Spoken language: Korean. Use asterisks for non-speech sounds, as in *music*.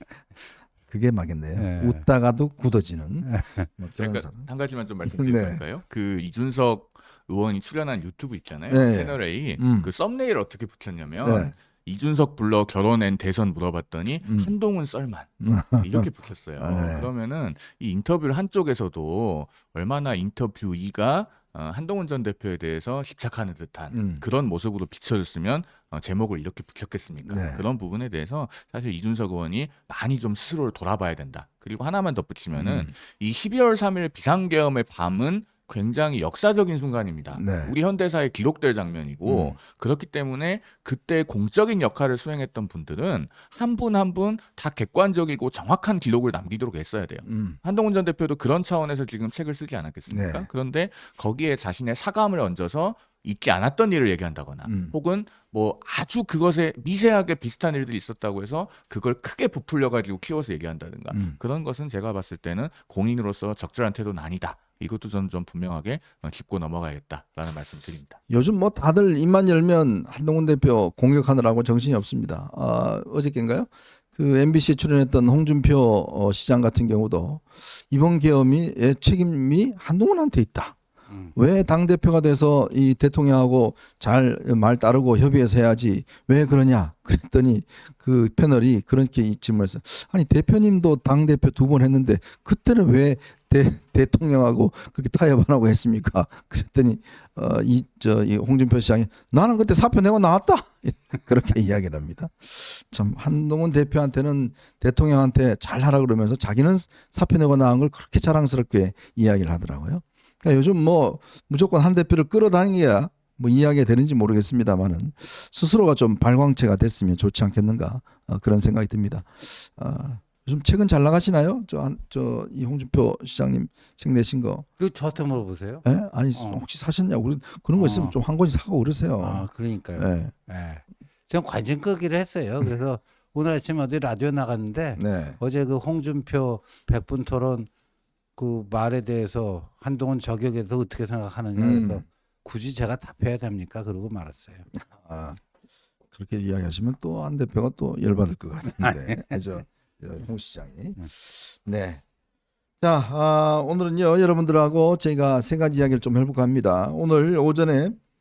그게 막겠네요. 네. 웃다가도 굳어지는 뭐 그런 제가 사람. 한 가지만 좀 말씀드릴까요? 네. 까요 그 이준석 의원이 출연한 유튜브 있잖아요. 네. 채널 A. 음. 그 썸네일 어떻게 붙였냐면 네. 이준석 불러 결혼엔 대선 물어봤더니 음. 한동훈 썰만 *laughs* 이렇게 붙였어요. 네. 그러면은 이 인터뷰를 한쪽에서도 얼마나 인터뷰이가 어, 한동훈 전 대표에 대해서 집착하는 듯한 음. 그런 모습으로 비춰졌으면 어, 제목을 이렇게 붙였겠습니까? 네. 그런 부분에 대해서 사실 이준석 의원이 많이 좀 스스로를 돌아봐야 된다. 그리고 하나만 덧붙이면은 음. 이 12월 3일 비상계엄의 밤은 굉장히 역사적인 순간입니다. 네. 우리 현대사에 기록될 장면이고 음. 그렇기 때문에 그때 공적인 역할을 수행했던 분들은 한 분 한 분 다 객관적이고 정확한 기록을 남기도록 했어야 돼요. 음. 한동훈 전 대표도 그런 차원에서 지금 책을 쓰지 않았겠습니까? 네. 그런데 거기에 자신의 사감을 얹어서 있지 않았던 일을 얘기한다거나 음. 혹은 뭐 아주 그것에 미세하게 비슷한 일들이 있었다고 해서 그걸 크게 부풀려 가지고 키워서 얘기한다든가 음. 그런 것은 제가 봤을 때는 공인으로서 적절한 태도는 아니다. 이것도 저는 좀 분명하게 어, 짚고 넘어가야겠다라는 말씀드립니다. 요즘 뭐 다들 입만 열면 한동훈 대표 공격하느라고 정신이 없습니다. 아, 어저께인가요? 그 MBC에 출연했던 홍준표 어, 시장 같은 경우도 이번 계엄이 책임이 한동훈한테 있다. 음. 왜당 대표가 돼서 이 대통령하고 잘 말 따르고 협의해서 해야지 왜 그러냐 그랬더니 그 패널이 그렇게 질문했어요. 아니 대표님도 당 대표 두 번 했는데 그때는 왜 대, 대통령하고 그렇게 타협 안 하고 했습니까? 그랬더니 어 이 저이 홍준표 시장이 나는 그때 사표 내고 나왔다 *laughs* 그렇게 이야기를 합니다. 참 한동훈 대표한테는 대통령한테 잘하라 그러면서 자기는 사표 내고 나온 걸 그렇게 자랑스럽게 이야기를 하더라고요. 그러니까 요즘 뭐 무조건 한 대표를 끌어다니기야 뭐 이야기가 되는지 모르겠습니다만은 스스로가 좀 발광체가 됐으면 좋지 않겠는가 어, 그런 생각이 듭니다. 아, 요즘 책은 잘 나가시나요? 저저 이 홍준표 시장님 책 내신 거? 그 저한테 물어보세요. 예? 아니 어. 혹시 사셨냐고 그런- 그런 거 있으면 어. 좀한 권씩 사고 그러세요. 아 그러니까요. 예. 예. 지금 관심 끄기로 했어요. 그래서 오늘 아침 어디 라디오 나갔는데 네. 어제 그 홍준표 백분 토론 그 말에 대해서 한동훈 저격에 대해서 어떻게 생각하느냐 음. 그래서 굳이 제가 답해야 됩니까? 그러고 말았어요. 아, 그렇게 이야기하시면 또한 대표가 또 열받을 것 같은데. 저, 저, 홍 시장이. 네. 자, 아, 오늘은요, 여러분들하고 제가 세 가지 이야기를 좀 해볼까 합니다. 오늘 오전에